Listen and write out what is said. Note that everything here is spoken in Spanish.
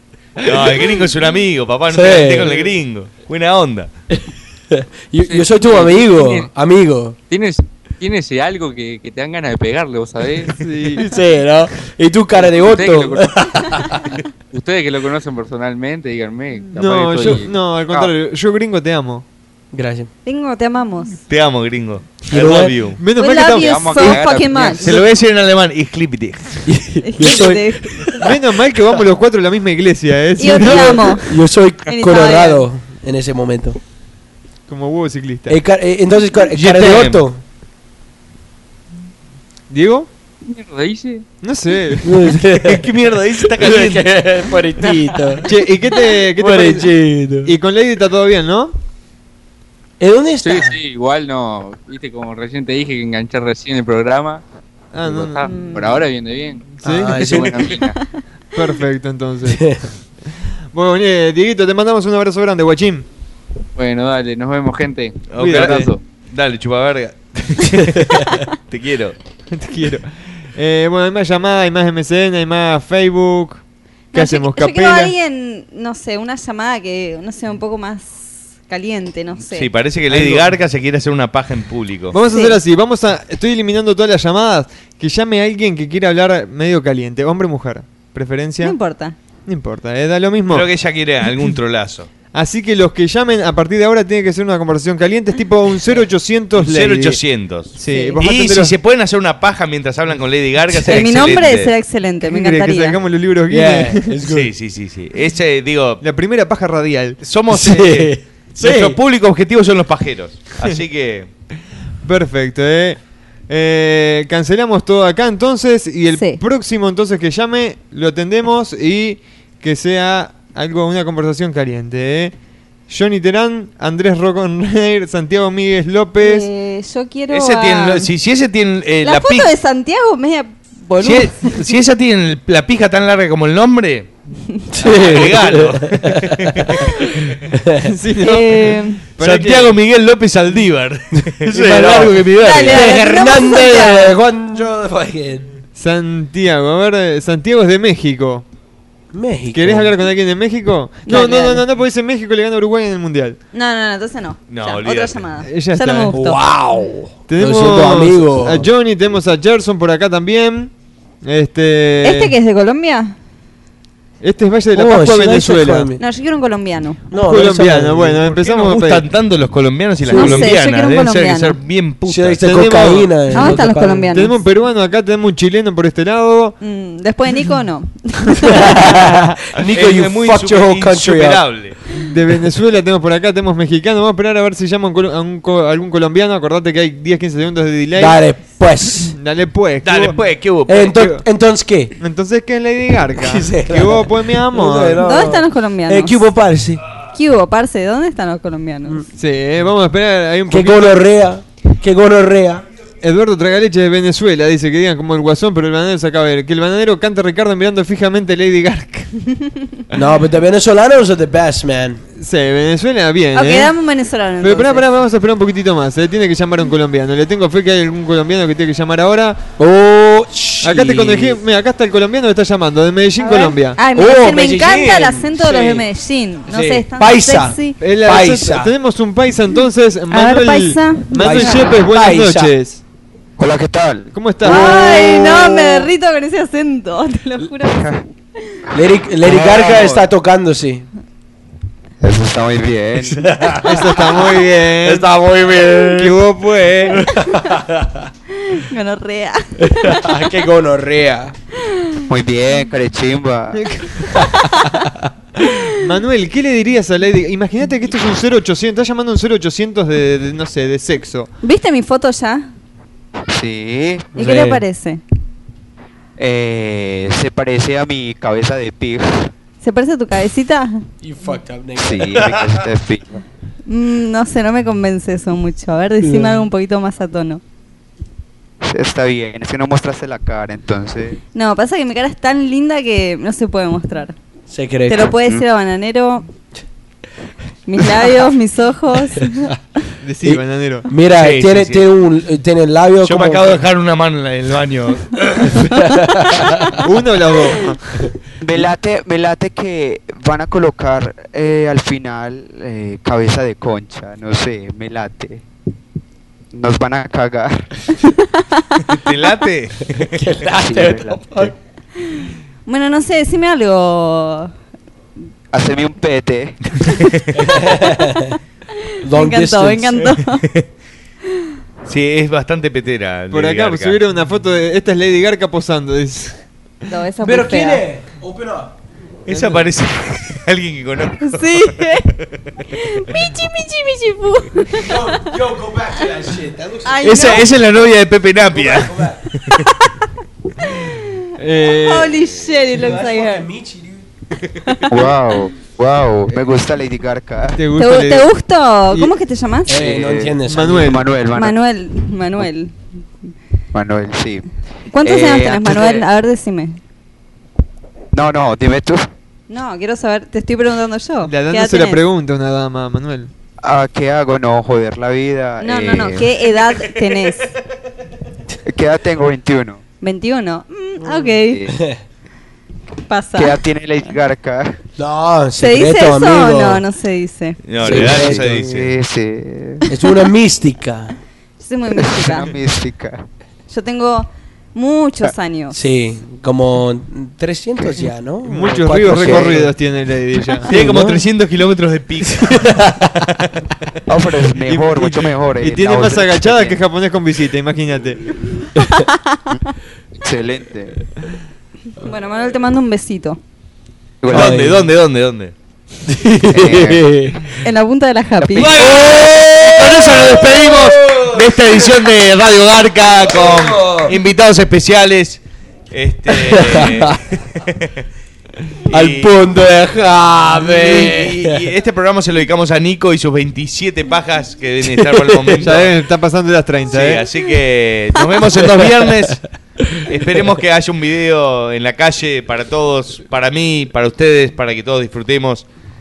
No, el gringo es un amigo, papá, no Sí. te metes con el gringo. Buena onda. Yo, yo soy tu amigo, amigo. ¿Tienes, tienes eh, algo que, que te dan ganas de pegarle, vos sabés? Sí, ¿no? Y tu cara de Ustedes que voto. lo conocen- Ustedes que lo conocen personalmente, díganme. capaz No, que yo, estoy- no, al Ah. contrario, yo gringo te amo. Gracias. Tengo, te amamos. Te amo, gringo. I Pero, love you. menos Pues mal que We love estamos- you Te vamos a so cagar a fucking piñas. much. Se lo voy a decir en alemán. Ich liebe dich. Yo soy- menos mal que vamos los cuatro a la misma iglesia, ¿eh? Si Yo no- te amo. Yo soy En colorado en ese momento. Como huevo ciclista. Eh, car- eh, entonces, car- eh, Yo cara de también. voto. ¿Diego? Ah, ¿Qué mierda hice? No sé. ¿Qué mierda dice? Está caliente. Pobrecito. Che, ¿y qué te, qué te parece? Y con Lady está todo bien, ¿no? ¿En dónde está? Sí, sí, igual no. Viste, como recién te dije que enganché recién el programa. Ah, Digo, no, "Está, no. Por ahora viene bien. ¿Sí? Ah, es buena mina. Perfecto, entonces. bueno, eh, Dieguito, te mandamos un abrazo grande, guachín. Bueno, dale, nos vemos, gente. Ok, Un dale, abrazo. dale, chupaverga. te quiero. Te quiero. Eh, bueno, hay más llamadas, hay más MSN, hay más Facebook. ¿Qué No, hacemos? Yo quiero ¿Capela? a alguien, no sé, una llamada que, no sé, un poco más caliente, no sé. Sí, parece que Lady Algo. Garca se quiere hacer una paja en público. Vamos a Sí. hacer así, vamos a. Estoy eliminando todas las llamadas. Que llame a alguien que quiera hablar medio caliente, hombre o mujer. Preferencia. No importa. No importa, eh, da lo mismo. Creo que ella quiere algún trolazo. Así que los que llamen a partir de ahora tiene que ser una conversación caliente, es tipo un 0800 Lady. 0800. Sí, vos y mandándelo- si se pueden hacer una paja mientras hablan con Lady Garga, será Eh, mi excelente. nombre será excelente, me ¿Quién cree Que encantaría. sacamos los libros Yeah, Guinness? it's good. Sí, sí, sí, sí. Ese, digo, La primera paja radial. somos... Sí. eh, Sí. Nuestro público objetivo son los pajeros. Así que... Perfecto, eh. Eh, cancelamos todo acá entonces y el Sí. próximo entonces que llame lo atendemos y que sea algo, una conversación caliente. eh. Johnny Terán, Andrés Roconreir, Santiago Míguez López. Eh, yo quiero. Ese a- tiene, si, si ese tiene eh, la, la, foto pija... de Santiago media boluda. Si, es- si esa tiene el- la pija tan larga como el nombre, regalo. Sí, ¿no? Eh, Para Santiago Miguel López Aldívar. es más largo que mi dale, dale, nombramos Hernández a Santiago. eh, Juancho fucking Santiago, a ver, eh, Santiago es de México. México. ¿Querés hablar con alguien de México? No, Dale, no, no, dale. no, no, porque en México le gana a Uruguay en el Mundial. No, no, no, entonces no. No, Ya, otra olvídate. llamada. Eh, ya ya no me está. gustó. Wow. Tenemos amigo. a Johnny, tenemos a Gerson por acá también. Este, ¿Este que es de Colombia? Este es Valle de la Oh, Pascua, United Venezuela. Farming. No, yo quiero un colombiano. No, no colombiano, somos- bueno, Empezamos empezamos nos a pedir. gustan tanto los colombianos y las No sé, yo quiero colombianas. Deben un ser que colombiano. ser bien Yo putas. dije Tenemos- cocaína. eh, ¿A dónde están los cocaína. colombianos? Tenemos un peruano acá, tenemos un chileno por este lado. Mm, después de Nico, no. Nico, Es you fucked your whole country up. insuperable. De Venezuela tenemos por acá, tenemos mexicano. Vamos a esperar a ver si llaman colo- a un co- algún colombiano. Acordate que hay 10-15 segundos de delay. Dale, pues. Dale pues. que Dale, vos- pues, ¿qué hubo? Eh, pues? ento- Entonces, ¿qué? Entonces, ¿qué es Lady Garca? ¿Qué será? que vos pues mi amor. No sé, no. ¿Dónde están los colombianos? Eh, ¿Qué hubo, parce? ¿Qué hubo, parce? ¿Dónde están los colombianos? Sí, vamos a esperar. Hay un ¿Qué poquito- gonorrea? ¿Qué gonorrea? Eduardo Tragaleche de Venezuela dice que digan como el guasón, pero el bananero se acaba de ver. Que el bananero canta Ricardo mirando fijamente a Lady Garca. No, but the Venezolanos are the best, man. Sí, Venezuela bien, Ok, ¿eh? dame un venezolano. Pero pará, entonces. pará, vamos a esperar un poquitito más. ¿eh? Tiene que llamar a un colombiano. Le tengo fe que hay algún colombiano que tiene que llamar ahora. Oh, acá, te conejé- mira, acá está el colombiano que está llamando, de Medellín, Colombia. Oh, Ay, me, me encanta el acento de los de Sí. Medellín. No Sí. sé, es tan sexy. El acento- Tenemos un paisa entonces. Manuel, paisa. Manuel Paisa. Yepes, buenas Paisa. noches. Hola, ¿qué tal? ¿Cómo estás? Ay, Oh. no, me derrito con ese acento, te lo juro. Lady, Lady Gaga está tocando, sí. Eso está muy bien. Eso está muy bien. Está muy bien. ¿Qué hubo, pues? Gonorrea. Ah, Qué gonorrea. Muy bien, carechimba. Manuel, ¿qué le dirías a Lady? Imagínate que esto es un 0800, estás llamando a un 0800 de, de, no sé, de sexo. ¿Viste mi foto ya? Sí. ¿Y qué le parece? Eh, se parece a mi cabeza de pig. ¿Se parece a tu cabecita? You fucked up, nigga. Sí, mi cabecita de pig. Mm, no sé, no me convence eso mucho. A ver, decime No. algo un poquito más a tono. Está bien, es que no mostraste la cara, entonces. No, pasa que mi cara es tan linda que no se puede mostrar. Se cree. Te lo puede decir a Bananero. Mis labios, mis ojos. Decí, bananero. Mira, Sí, sí, tiene, sí. tiene un eh, tiene el labio Yo como... me acabo de dejar una mano en la- en el baño. Uno o los dos. Me late, me late que van a colocar eh, al final eh, cabeza de concha, no sé, me late. Nos van a cagar. ¿Te late? ¿Te late? Bueno, no sé, decime algo. Haceme un pete. me encantó, me encantó. Sí, es bastante petera. Por Lady acá Gaga. subieron una foto de. Esta es Lady Garca posando. dice. No, esa Pero muy fea. ¿quién es? Oh, Open up. Esa parece alguien que conozco. Sí. eh. Michi, michi, michi, pu. Yo, go back to that shit. That looks Ay, Esa, no. esa es la novia de Pepe Napia. Eh, Holy shit, it looks like her. Wow, wow, me gusta Lady Garca. ¿Te, ¿Te, gu- eh, te gustó? ¿Cómo es que te llamas? Eh, Manuel. Manuel, Eh, Manuel. Manuel, Manuel. Manuel, sí. ¿Cuántos Eh, años tenés, antes de- Manuel? A ver, decime. No, no, dime tú. No, quiero saber, te estoy preguntando yo. La ¿Qué dama edad se la tenés? pregunta una dama, Manuel. ¿A Ah, qué hago? No, joder la Ah, vida. No, no, no, eh, ¿qué edad Ah, tenés? ¿Qué edad tengo? 21. 21. Mm, ok. Eh, Pasa. ¿Qué edad tiene Lady Garca? No, ¿Se dice eso o no? No se dice. No, Sí, le da sí, esa eh, dice. Eh, sí. Es una mística. Yo soy muy Es mística. una mística. Yo tengo muchos años. Sí, como 300 ya, ¿no? Mm, Muchos O ríos 400. recorridos tiene Lady ya. Tiene como ¿no? 300 kilómetros de pico. No, pero es mejor, mucho mejor. eh, Y tiene la más voz de- agachada que japonés con visita, imagínate. Excelente. Bueno, Manuel, te mando un besito. ¿Dónde, dónde, dónde, dónde? En la punta de la happy. Con eso nos despedimos de esta edición de Radio Garca con invitados especiales. Este. Al punto de Jave. Y, y este programa se lo dedicamos a Nico y sus 27 pajas que deben estar por el momento. Ya ven, está pasando las Sí, 30, ¿eh? así que nos vemos en dos viernes. Esperemos que haya un video en la calle para todos, para mí, para ustedes, para que todos disfrutemos.